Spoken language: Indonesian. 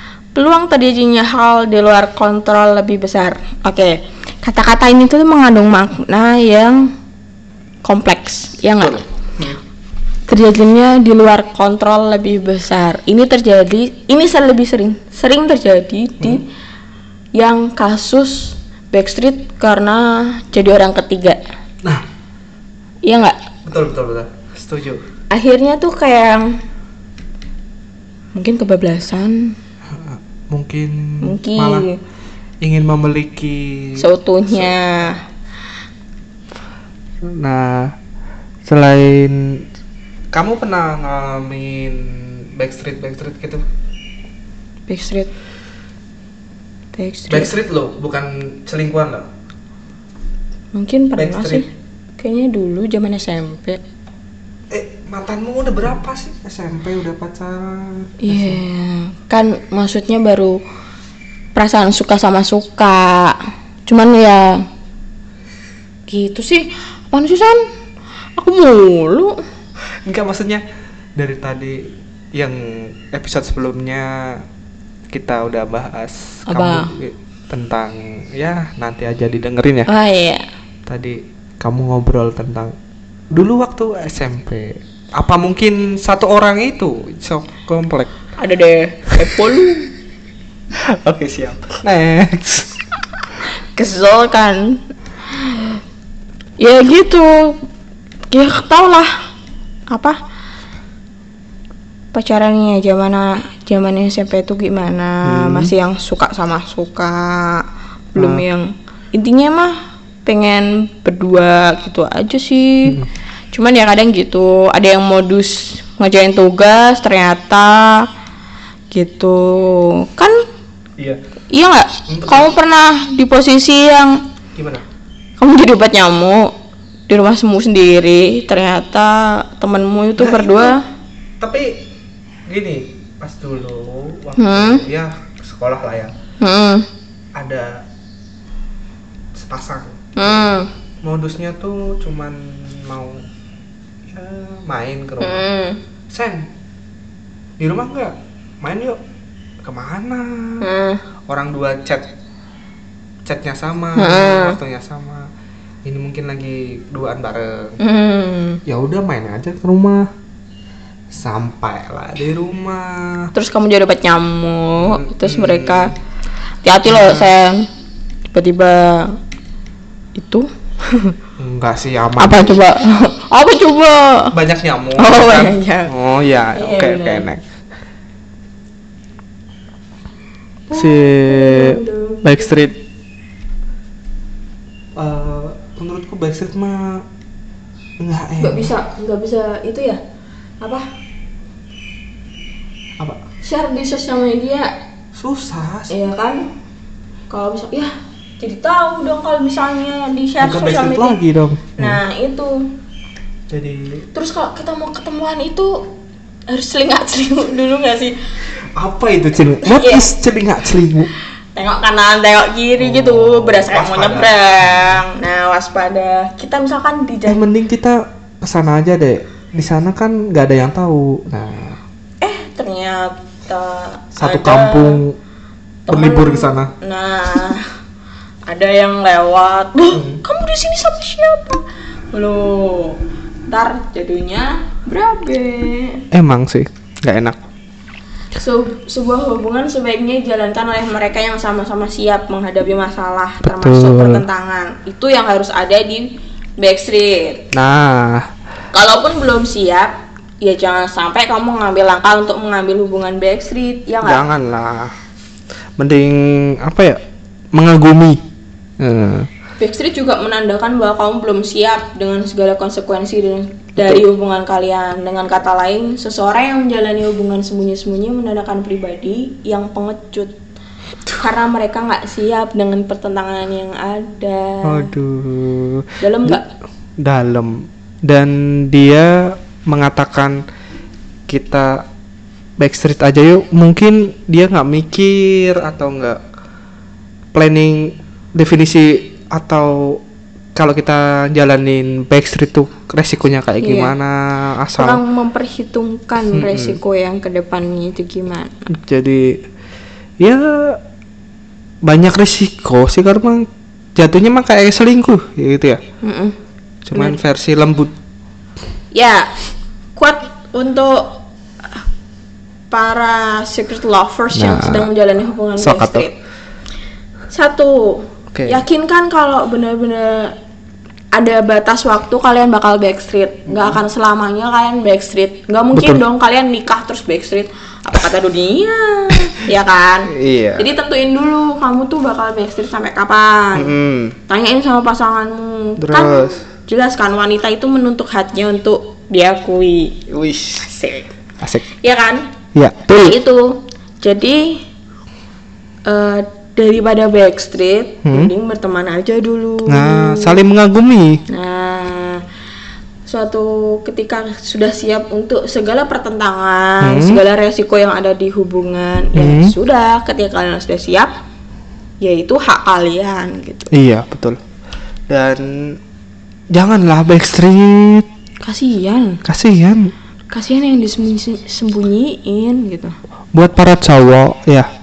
peluang terjadinya hal di luar kontrol lebih besar oke kata-kata ini tuh mengandung makna yang kompleks ya nggak terjadinya di luar kontrol lebih besar. Ini terjadi, ini ser- lebih sering, sering terjadi di yang kasus backstreet karena jadi orang ketiga. Nah, Iya nggak? betul betul betul. Setuju. Akhirnya tuh kayak mungkin kebablasan mungkin, Mungkin. malah ingin memiliki seutuhnya Nah, selain kamu pernah ngalamin backstreet backstreet gitu? Backstreet Backstreet, Backstreet loh, bukan selingkuhan loh. mungkin pernah Backstreet. sih kayaknya dulu zaman SMP Eh, mantanmu udah berapa sih? SMP udah pacaran. iya kan maksudnya baru perasaan suka sama suka cuman ya gitu sih apaan sih San? aku mulu Enggak maksudnya dari tadi yang episode sebelumnya kita udah bahas Apa? kamu eh, tentang ya nanti aja didengerin ya. ah iya Tadi kamu ngobrol tentang dulu waktu SMP. Apa mungkin satu orang itu so komplek? ada deh Apple Oke siap. Next. kesel kan ya gitu ya tau lah apa pacarannya zaman zaman SMP itu gimana masih yang suka sama suka belum Hmm. yang intinya mah pengen berdua gitu aja sih cuman ya kadang gitu ada yang modus ngerjain tugas ternyata gitu kan Iya. iya nggak kamu pernah di posisi yang Gimana? kamu jadi obat nyamuk di rumah semu sendiri ternyata temenmu itu Nah, berdua Tapi gini, pas dulu waktu Hmm. ya sekolah lah ya, hmm ada sepasang. hmm Modusnya tuh cuman mau ya, main ke rumah. hmm Sen, di rumah nggak? Main yuk. Kemana? hmm Orang dua chat, chatnya sama, Hmm. waktunya sama. Ini mungkin lagi duaan bareng. hmm. ya udah main aja ke rumah sampailah di rumah terus kamu jadi obat Hmm. nyamuk terus mereka hati-hati loh sen tiba-tiba itu enggak sih aman apa coba apa coba banyak nyamuk Oh, kan? banyak nyamuk. oh ya Iya, oke oke benar. next si Backstreet Eh, menurutku Backstreet mah enggak enak bisa nggak bisa itu ya apa apa share di sosial media susah sih. ya kan kalau bisa ya jadi tahu dong kalau misalnya di share bukan Iya, sosial Backstreet media lagi dong Hmm. Nah itu jadi terus kalau kita mau ketemuan itu harus selingat selinguk dulu nggak sih? apa itu celing what Iya. is celingak celingu Tengok kanan, tengok kiri gitu, Oh, berasa kayak mau waspada. nyebrang. Nah waspada. Kita misalkan Eh di jalan, mending kita kesana aja deh. Di sana kan nggak ada yang tahu. Nah, eh ternyata satu ada kampung temen. berlibur ke sana. Nah ada yang lewat. Loh, Hmm. kamu di sini sama siapa? Loh, ntar jadinya berabe. Emang sih nggak enak. Se- sebuah hubungan sebaiknya dijalankan oleh mereka yang sama-sama siap menghadapi masalah Betul. termasuk pertentangan itu yang harus ada di backstreet Nah, kalaupun belum siap ya jangan sampai kamu mengambil langkah untuk mengambil hubungan backstreet ya nggak janganlah. Mending apa ya? Mengagumi. Eh, backstreet juga menandakan bahwa kamu belum siap dengan segala konsekuensi dan- dari hubungan kalian dengan kata lain seseorang yang menjalani hubungan sembunyi-sembunyi menandakan pribadi yang pengecut karena mereka nggak siap dengan pertentangan yang ada Oh, Aduh, dalam nggak dalam. Dan dia mengatakan kita backstreet aja yuk. Mungkin dia nggak mikir atau nggak planning definisi atau kalau kita jalanin backstreet tuh resikonya kayak Iya. gimana asal kurang memperhitungkan resiko yang kedepannya itu gimana jadi ya banyak resiko sih karena jatuhnya mah kayak selingkuh ya gitu ya Mm-mm. cuman versi lembut ya kuat untuk para secret lovers yang Nah, sedang menjalani hubungan sok backstreet. Satu, Oke. yakinkan kalau benar-benar ada batas waktu kalian bakal backstreet nggak akan selamanya kalian backstreet nggak mungkin Mm-hmm. Betul. dong kalian nikah terus backstreet apa kata dunia ya kan Iya. jadi tentuin dulu kamu tuh bakal backstreet sampai kapan Mm-mm. tanyain sama pasanganmu kan Terus. jelas kan wanita itu menuntut haknya untuk diakui Wih, Asik. asik. ya kan Ya, Nah, betul. itu jadi eh, daripada backstreet Hmm. mending berteman aja dulu Nah, saling mengagumi. Nah, suatu ketika sudah siap untuk segala pertentangan, Hmm. segala resiko yang ada di hubungan, ya Hmm. sudah, ketika kalian sudah siap, yaitu hak kalian gitu. Iya, betul. Dan janganlah backstreet. Kasihan, Kasihan kasihan yang disembunyiin gitu. buat para cowok ya.